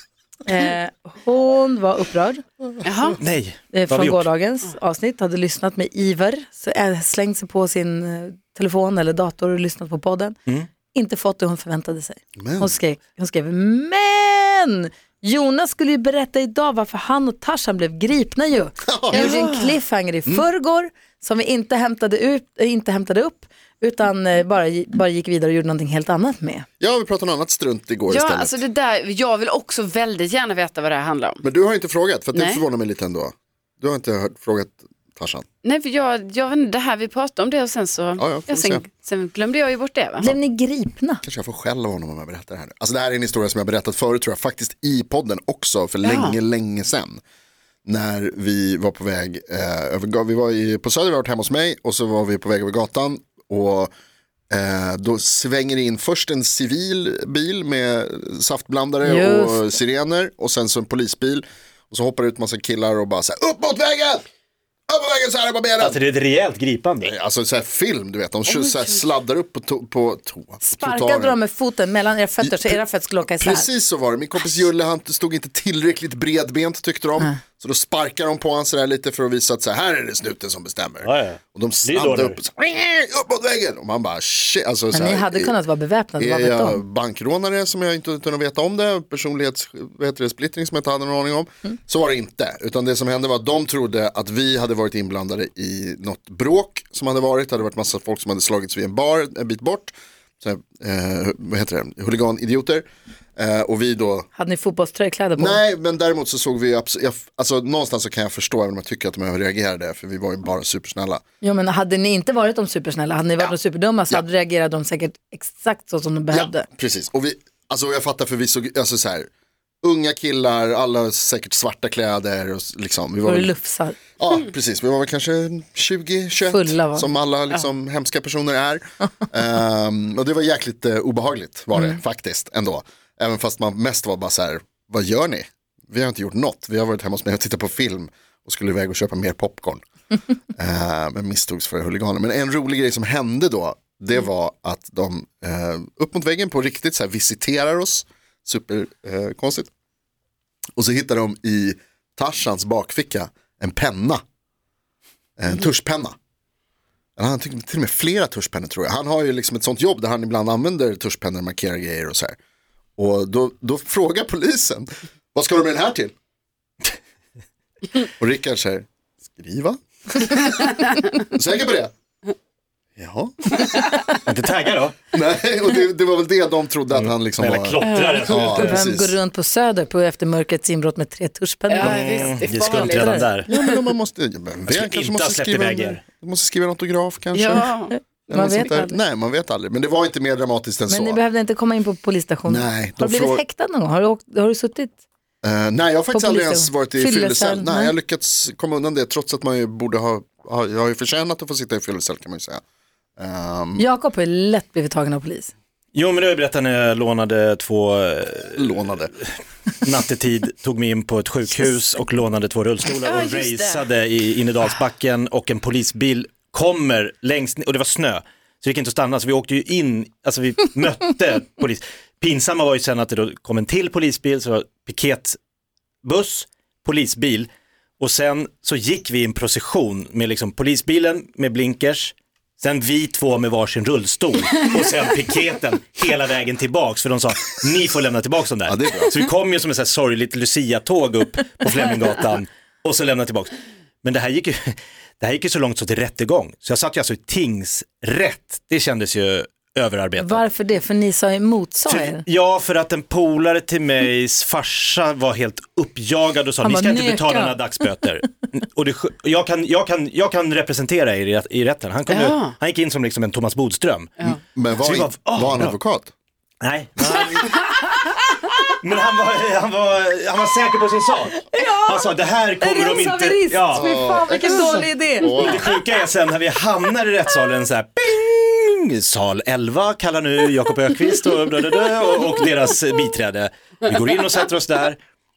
Eh, hon var upprörd Jaha, Nej, eh, vad har vi från gjort? gårdagens avsnitt, hade lyssnat med iver, så eh, slängt sig på sin eh, telefon eller dator och lyssnat på podden. Inte fått det hon förväntade sig. Men. Hon, skrek, hon skrev men Jonas skulle ju berätta idag varför han och Tarzan blev gripna ju. Jag gjorde en cliffhanger i förrgår som vi inte hämtade, ut, eh, inte hämtade upp utan eh, bara, gi- bara gick vidare och gjorde någonting helt annat med. Ja, vi pratade om annat strunt igår ja, istället. alltså det där, jag vill också väldigt gärna veta vad det här handlar om. Men du har inte frågat, för att det Nej. förvånar mig lite ändå. Du har inte hört, frågat Tarzan. Nej, för jag, jag vet inte, det här vi pratade om det och sen så, ja, får vi sen, se. sen glömde jag ju bort det va? Blev ni gripna? Kanske jag får skäll av honom om jag berättar det här nu. Alltså det här är en historia som jag berättat förut tror jag, faktiskt i podden också för länge, länge sedan. När vi var på väg, eh, över, vi var i, på Söder, vi har varit hemma hos mig och så var vi på väg över gatan och eh, då svänger det in först en civil bil med saftblandare Just och sirener och sen så en polisbil. Och så hoppar det ut massa killar och bara så här, upp mot vägen! Upp mot vägen så här är barberen! Alltså det är ett rejält gripande. Alltså så här film, du vet, Oh de så här sladdar upp på, to- på toa. Sparkade de med foten mellan era fötter så I- era fötter skulle åka isär. Precis så var det, min kompis Julle han stod inte tillräckligt bredbent tyckte de. Så då sparkar de på honom sådär lite för att visa att så här, här är det snuten som bestämmer. Ja, ja. Och de Det är sladdar dåligt. upp, och så, upp mot väggen. Och man bara shit. Alltså, så Men här, ni hade är- kunnat vara beväpnade, vad Är vet jag de? bankrånare som jag inte utan att veta om det, personlighets, vad heter det, splittring som jag inte hade någon aning om. Så var det inte, utan det som hände var att de trodde att vi hade varit inblandade i något bråk som hade varit, det hade varit massa folk som hade slagits vid en bar en bit bort, så här, eh, vad heter det, huliganidioter. Eh, och vi då Hade ni fotbollströjkläder på? Nej, men däremot så såg vi ju, abs- jag, alltså någonstans så kan jag förstå, även om jag tycker att de reagerade, för vi var ju bara supersnälla. Jo men hade ni inte varit de supersnälla, hade ni varit de superdumma så hade reagerat de säkert exakt så som de behövde. Ja, precis. Och vi, alltså jag fattar för vi såg, alltså så här, unga killar, alla säkert svarta kläder och s- liksom. Vi var Var det väl, lufsar? ja, precis. Vi var väl kanske 20, 21, Mm. Fulla, va? som alla liksom hemska personer är. Ehm, och det var jäkligt eh, obehagligt var Mm. det faktiskt ändå. Även fast man mest var bara så här, vad gör ni? Vi har inte gjort något, vi har varit hemma hos mig och tittat på film och skulle iväg och köpa mer popcorn. Eh, men misstogs för huliganer. Men en rolig grej som hände då, det Mm. var att de eh, upp mot väggen på riktigt så här visiterar oss, superkonstigt. Eh, konstigt. och så hittar de i Tarzans bakficka en penna, en tuschpenna. Eller Han tyckte till och med flera tuschpennor tror jag. Han har ju liksom ett sånt jobb där han ibland använder tuschpennor och markerar grejer och så här. Och då, då frågar polisen, vad ska du med den här till? och Rickard säger, skriva. Säker på det? Jaha. Inte tagga då. Nej, och det, det var väl det de trodde att han liksom Eller var. klottrare. som Ja, heter. Vem går precis. runt på Söder på efter mörkrets inbrott med tre tuschpennor? Ja, visst, det är Vi skulle farligt. inte redan där. Ja, men om man måste, ja, men det skulle kanske Alltså, inte måste ha släppt skriva iväg en, er. du måste skriva en autograf kanske. Ja, Eller man något sånt vet där. aldrig. Nej, man vet aldrig. Men det var inte mer dramatiskt än Men så. ni behövde inte komma in på polisstationen? Nej, de har du blivit frågar- häktad någon gång? Har du, åkt, har du suttit? Eh, nej, jag har faktiskt På aldrig ens polisen. varit i Fyllecell, fyllecell. Nej, nej. jag har lyckats komma undan det trots att man ju borde ha, ha jag har ju förtjänat att få sitta i fyllecell kan man ju säga. Ehm, Jakob har ju lätt blivit tagen av polis. Jo, men det har jag berättat när jag lånade två eh, Lånade. nattetid, tog mig in på ett sjukhus och lånade två rullstolar Ja, och just det. Ah. raceade i Innedalsbacken och en polisbil kommer längst ner, och det var snö, så det gick inte att stanna, så vi åkte ju in, alltså vi mötte polis. Pinsamma var ju sen att det då kom en till polisbil, så det var piketbuss, polisbil, och sen så gick vi i en procession med liksom polisbilen med blinkers, Sen vi två med varsin rullstol och sen piketen hela vägen tillbaks för de sa ni får lämna tillbaks dem där. Ja, det är bra. så vi kom ju som ett så här sorgligt Lucia-tåg upp på Fleminggatan och så lämnade tillbaks. Men det här gick ju, det här gick ju så långt så till rättegång. Så jag satt ju alltså i tingsrätt. Det kändes ju överarbetat. Varför det? För ni sa emot, sa Ty- er. Ja, för att en polare till mig's farsa var helt uppjagad och sa Han ni bara, ska inte "Neka." betala några dagsböter. och det, sj- jag, kan, jag, kan, jag kan representera er i, rätt- i rätten. Han, kunde, Ja. han gick in som liksom en Thomas Bodström. Men var, Så vi bara, inte- "Ah, var han bra." advokat? Nej. Men han, men han, var, han, var, han var säker på sin sak. Han sa det här kommer de inte... Rättshaverist! Fy Ja. fan vilken exakt. dålig idé. Åh, Det sjuka är sen när vi hamnar i rättssalen så här ping! Sal 11 kallar nu Jakob Ökvist och, dö, dö, dö, och, och deras biträde. Vi går in och sätter oss där.